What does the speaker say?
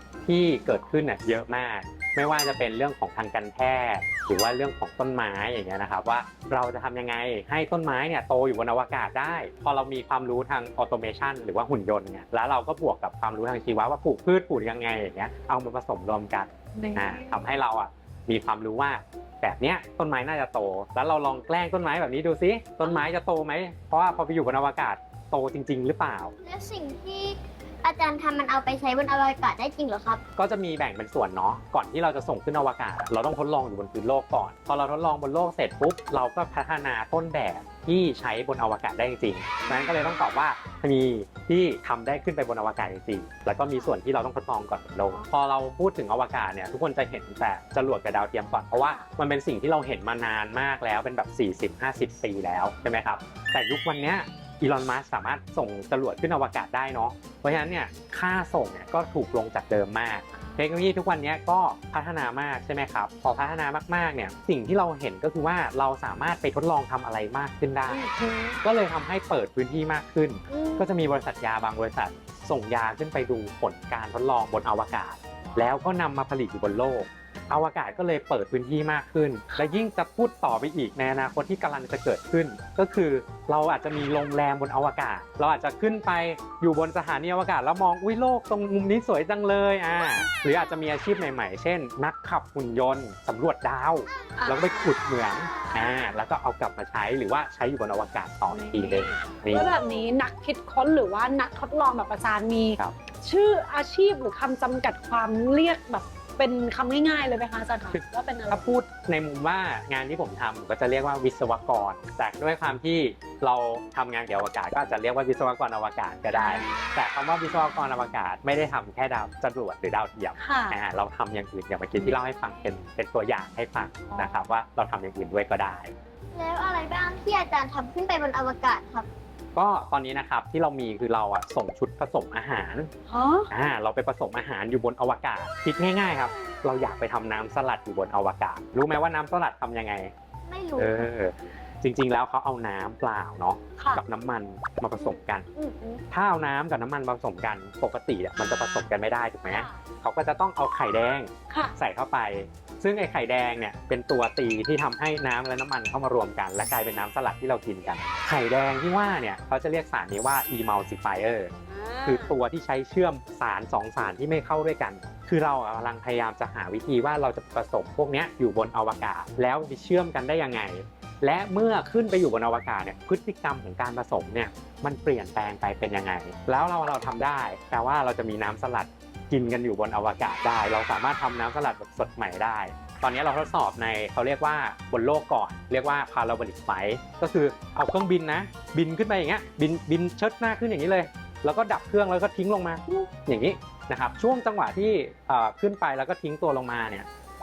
ที่เกิดขึ้นเนี่ยเยอะมาก ไม่ว่าจะเป็นเรื่องของทางการแพทย์หรือว่าเรื่องของต้นไม้อย่างเงี้ยนะครับ ว่าเราจะทำยังไงให้ต้นไม้เนี่ยโตอยู่บนอวกาศได้ พอเรามีความรู้ทางออโตเมชันหรือว่าหุ่นยนต์เนี่ยแล้วเราก็บวกกับความรู้ทางชีวะว่าปลูกพืชปลูกยังไงอย่างเงี้ยเอามาผสมรวมกันอ่าทำให้เราอะมีความรู้ว่าแบบเนี้ยต้นไม้น่าจะโต แล้วเราลองแกล้งต้นไม้แบบนี้ดูซิต้นไม้จะโตไหมเพราะว่าพอไปอยู่บนอวกาศโตจริง ๆ หรือเปล่า แล้วสิ่งที่ อาจารย์ทำมันเอาไปใช้บนอวกาศได้จริงเหรอครับ ก็จะมีแบ่งเป็นส่วนเนาะก่อนที่เราจะส่งขึ้นอวกาศ เราต้องทดลองอยู่บนพื้นโลกก่อน พอเราทดลองบนโลกเสร็จปุ๊บเราก็พัฒนาต้นแบบที่ใช้บนอวกาศได้จริงๆนั้นก็เลยต้องตอบว่ามีที่ทำได้ขึ้นไปบนอวกาศจริงๆแล้วก็มีส่วนที่เราต้องทดลองก่อนบนโลกพอเราพูดถึงอวกาศเนี่ยทุกคนจะเห็นแต่จรวดกับดาวเทียมก่อนเพราะว่ามันเป็นสิ่งที่เราเห็นมานานมากแล้วเป็นแบบ 40-50 ปีแล้วใช่ไหมครับแต่ยุควันเนี้ย อีลอนมัสสามารถส่งจรวดขึ้นอวกาศได้เนาะเพราะฉะนั้นเนี่ยค่าส่งเนี่ยก็ถูกลงจากเดิมมาก เทคโนโลยีทุกวันนี้ก็พัฒนามากใช่ไหมครับ พอพัฒนามากๆเนี่ยสิ่งที่เราเห็นก็คือว่าเราสามารถไปทดลองทำอะไรมากขึ้นได้ ก็เลยทำให้เปิดพื้นที่มากขึ้น ก็จะมีบริษัทยาบางบริษัท ส่งยาขึ้นไปดูผลการทดลองบนอวกาศ แล้วก็นำมาผลิตอยู่บนโลก อวกาศก็เลยเปิดพื้นที่มากขึ้น และยิ่งจะพูดต่อไปอีกในอนาคตที่กำลังจะเกิดขึ้น ก็คือเราอาจจะมีโรงแรมบนอวกาศ เราอาจจะขึ้นไปอยู่บนสถานีอวกาศแล้วมองอุ้ยโลกตรงมุมนี้สวยจังเลยอ่าหรืออาจจะมีอาชีพใหม่ๆ เช่น นักขับหุ่นยนต์สำรวจดาวแล้วก็ไปขุดเหมืองอ่าแล้วก็เอากลับมาใช้หรือว่าใช้อยู่บนอวกาศต่ออีกทีหนึงนี่แล้วแบบนี้นักคิดค้นหรือว่านักทดลองแบบอาจารย์มีครับชื่ออาชีพหรือคำจำกัดความเรียกแบบ เป็นคำง่ายๆเลยไหมคะอาจารย์คะว่าเป็นอะไรถ้าพูดในมุมว่างานที่ผมทำผมก็จะเรียกว่าวิศวกร แต่ด้วยความที่เราทำงานเกี่ยวกับอวกาศก็อาจจะเรียกว่าวิศวกรอวกาศก็ได้ แต่คำว่าวิศวกรอวกาศไม่ได้ทำแค่ดาวจรวดหรือดาวเทียมค่ะ อ่าเราทำอย่างอื่นอย่างเมื่อกี้ที่เล่าให้ฟังเป็นเป็นตัวอย่างให้ฟังนะครับว่าเราทำอย่างอื่นด้วยก็ได้ แล้วอะไรบ้างที่อาจารย์ทำขึ้นไปบนอวกาศครับ ก็ตอนนี้นะครับที่เรามีคือเราอะส่งชุดผสมอาหารฮะอ่าเราไปผสมอาหารอยู่บนอวกาศคิดง่ายๆครับ เราอยากไปทำน้ำสลัดอยู่บนอวกาศ รู้ไหมว่าน้ำสลัดทำยังไง ไม่รู้เออ จริงๆแล้วเขาเอาน้ำเปล่าเนาะค่ะกับน้ำมันมาผสมกัน อืมอืมถ้าเอาน้ำกับน้ำมันมาผสมกันปกติอะมันจะผสมกันไม่ได้ถูกไหมเขาก็จะต้องเอาไข่แดงค่ะใส่เข้าไป ซึ่งไอ้ไข่แดงเนี่ยเป็นตัวตีที่ทำให้น้ำและน้ำมันเข้ามารวมกัน และกลายเป็นน้ำสลัดที่เรากินกัน ไข่แดงที่ว่าเนี่ยเขาจะเรียกสารนี้ว่า emulsifier คือตัวที่ใช้เชื่อมสารสองสารที่ไม่เข้าด้วยกัน คือเราอะกำลังพยายามจะหาวิธีว่าเราจะผสมพวกเนี้ยอยู่บนอวกาศ แล้วไปเชื่อมกันได้ยังไง และเมื่อขึ้นไปอยู่บนอวกาศเนี่ยพฤติกรรมของการผสมเนี่ยมันเปลี่ยนแปลงไปเป็นยังไง แล้วเราเราทำได้แปลว่าเราจะมีน้ำสลัด กินกันอยู่บนอวกาศได้ เราสามารถทำน้ำสลัดแบบสดใหม่ได้ ตอนนี้เราทดสอบในเขาเรียกว่าบนโลกก่อน เรียกว่า parabolic flight ก็คือเอาเครื่องบินนะ บินขึ้นไปอย่างเงี้ยบินบินเชิดหน้าขึ้นอย่างนี้เลย แล้วก็ดับเครื่องแล้วก็ทิ้งลงมา อย่างนี้นะครับช่วงจังหวะที่เอ่อขึ้นไปแล้วก็ทิ้งตัวลงมาเนี่ย